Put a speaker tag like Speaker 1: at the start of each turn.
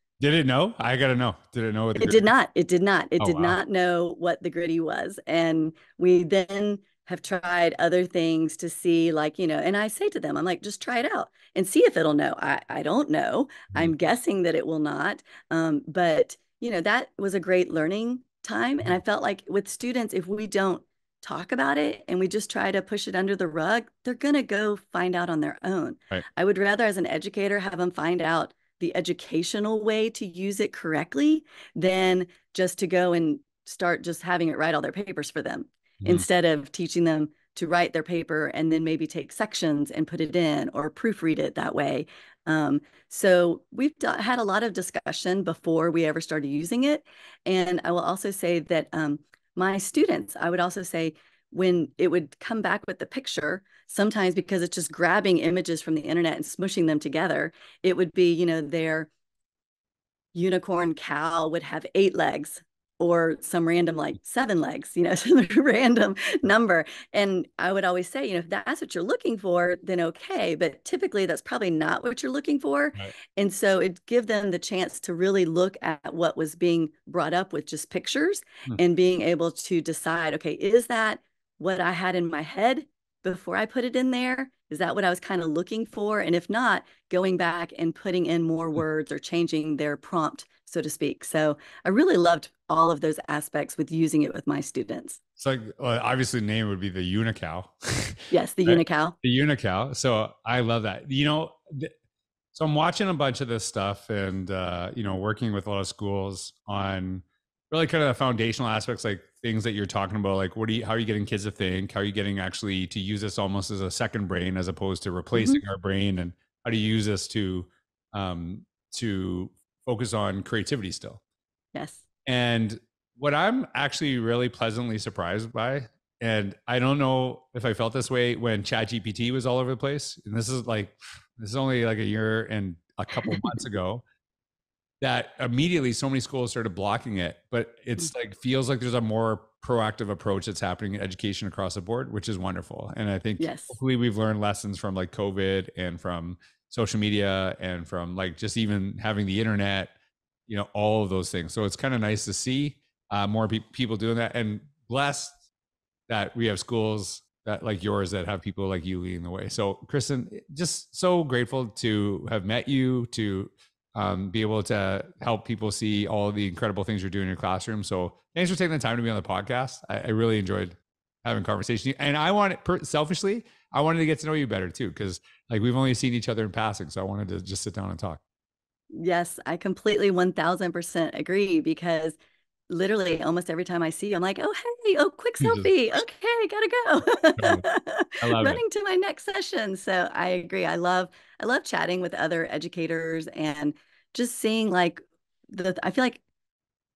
Speaker 1: did it know? I gotta know. Did it know
Speaker 2: what it did not? It did not. It oh, did wow. not know what the Griddy was. And we then have tried other things to see, like, you know, and I say to them, I'm like, just try it out and see if it'll know. I, I don't know. Mm-hmm. I'm guessing that it will not. Um, but you know, that was a great learning time. And I mm-hmm. felt like with students, if we don't talk about it and we just try to push it under the rug, they're gonna go find out on their own. Right. I would rather as an educator have them find out the educational way to use it correctly than just to go and start just having it write all their papers for them mm. instead of teaching them to write their paper and then maybe take sections and put it in or proofread it that way. Um, so we've had a lot of discussion before we ever started using it. And I will also say that um, my students, I would also say, when it would come back with the picture, sometimes because it's just grabbing images from the internet and smushing them together, it would be, you know, their unicorn cow would have eight legs or some random like seven legs, you know, some random number. And I would always say, you know, if that's what you're looking for, then okay. But typically that's probably not what you're looking for. Right. And so it give them the chance to really look at what was being brought up with just pictures hmm. and being able to decide, okay, is that what I had in my head before I put it in there? Is that what I was kind of looking for? And if not, going back and putting in more mm. words or changing their prompt, so to speak. So I really loved all of those aspects with using it with my students.
Speaker 1: So like, well, obviously, name would be the Unicow.
Speaker 2: yes, the Unicow.
Speaker 1: The Unicow. So I love that. You know, so I'm watching a bunch of this stuff and uh, you know working with a lot of schools on really kind of the foundational aspects like things that you're talking about like what do you how are you getting kids to think? How are you getting actually to use this almost as a second brain as opposed to replacing mm-hmm. our brain? And how do you use this to um to focus on creativity still?
Speaker 2: Yes.
Speaker 1: And what i'm actually really pleasantly surprised by and i don't know if i felt this way when chat gpt was all over the place and this is like this is only like a year and a couple months ago that immediately so many schools started blocking it but it's mm. like feels like there's a more proactive approach that's happening in education across the board which is wonderful and i think yes. hopefully we've learned lessons from like covid and from social media and from like just even having the internet you know all of those things so it's kind of nice to see uh, more pe- people doing that and blessed that we have schools that like yours that have people like you leading the way so kristen just so grateful to have met you to um, be able to help people see all the incredible things you're doing in your classroom. So thanks for taking the time to be on the podcast. I, I really enjoyed having conversation. And I want per, selfishly, I wanted to get to know you better too, because like we've only seen each other in passing. So I wanted to just sit down and talk.
Speaker 2: Yes, I completely 1000% agree because literally almost every time I see you, I'm like, oh, hey, oh, quick selfie. Okay, gotta go. Running it. to my next session. So I agree. I love, I love chatting with other educators and just seeing like the, I feel like